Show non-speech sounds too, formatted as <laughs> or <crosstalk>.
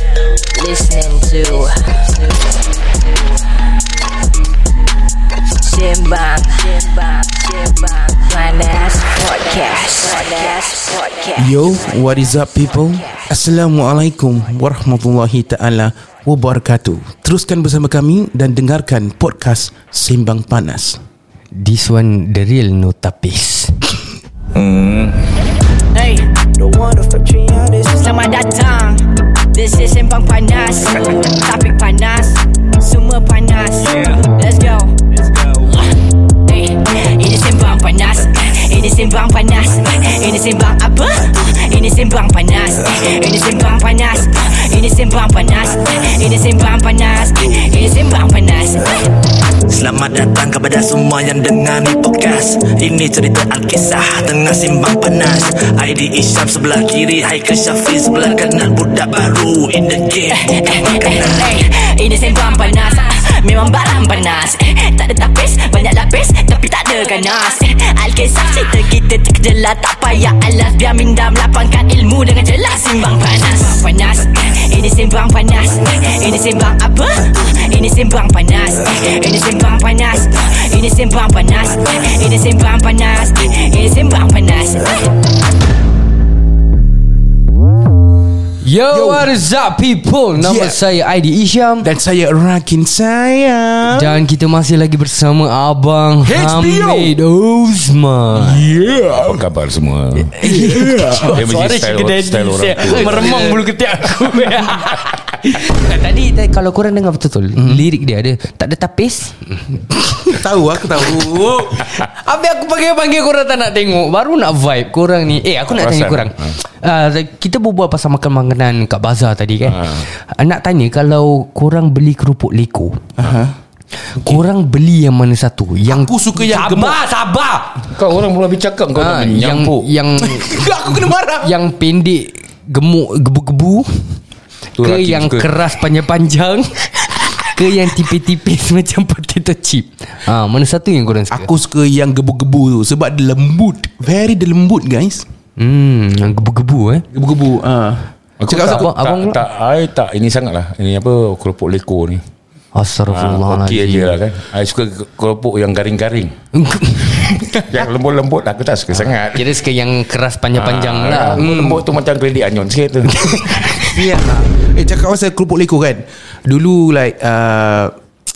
listening to Simbang Panas Podcast. Yo, what is up people? Assalamualaikum warahmatullahi taala wabarakatuh. Teruskan bersama kami dan dengarkan podcast Sembang Panas. This one the real no tapis. Hey, selamat datang. This is Sembang Panas. <laughs> Topik panas, semua panas. Let's go. Hey, ini Sembang Panas. Ini Sembang Panas. Ini Sembang apa? Ini Sembang Panas. Ini Sembang Panas. Ini Sembang Panas. Ini Sembang Panas. Ini Sembang Panas. Selamat datang kepada semua yang dengar ni podcast Ini cerita Alkisah tengah simbang panas ID Isyam sebelah kiri Haikal Syafiq sebelah kanan Budak baru in the game Bukan ini sembang panas Memang barang panas Tak ada tapis, banyak lapis Tapi ganas Alkisah cerita kita terkejelas. Tak payah alas. Biar minda melapangkan ilmu dengan jelas. Sembang panas. Sembang panas. Ini sembang panas. Ini sembang apa? Ini sembang panas. Ini sembang panas. Ini sembang panas. Ini sembang panas. Eh, Ini sembang panas Yo, what is up people? Nama Yeah. saya Aidi Isyam Dan saya Rakin saya. dan kita masih lagi bersama Abang HBO. Hamid Osman. Yeah Apa khabar semua yeah. Dia mesti style, style orang tua Meremang bulu ketiak aku. <laughs> <laughs> tadi, tadi kalau korang dengar betul-betul Hmm. lirik dia ada tak ada tapis. <laughs> tahu aku tahu. <laughs> Habis aku panggil-panggil korang tak nak tengok Baru nak vibe korang ni Eh aku nak tanya Perasan. korang uh, Kita berbual pasal makan makanan kat bazar tadi kan uh. Nak tanya kalau korang beli kerupuk leko Aha. Korang beli yang mana satu Yang Aku suka yang gemuk. Sabar sabar Kau orang mula bercakap Kau nak Yang menyampuk Yang aku kena marah. Yang pendek Gemuk Gebu-gebu Tu Ke yang suka. keras panjang-panjang <laughs> Ke yang tipis-tipis Macam <laughs> potato chip ha, Mana satu yang korang suka Aku suka yang gebu-gebu tu sebab dia lembut. Very dia lembut guys. Hmm, yang gebu-gebu eh Gebu-gebu. Ah. Aku Cakap tak, tak, abang pula? tak, I tak Ini sangat lah Ini apa Keropok leko ni ah, Astagfirullahaladzim Okey je lah kan I suka keropok yang garing-garing <laughs> Yang lembut-lembut Aku tak suka sangat Kira suka yang keras panjang-panjang Ah, lah Lembut tu macam kredit anyon sikit tu Ya. Eh cakap pasal kerupuk leko kan. Dulu like uh,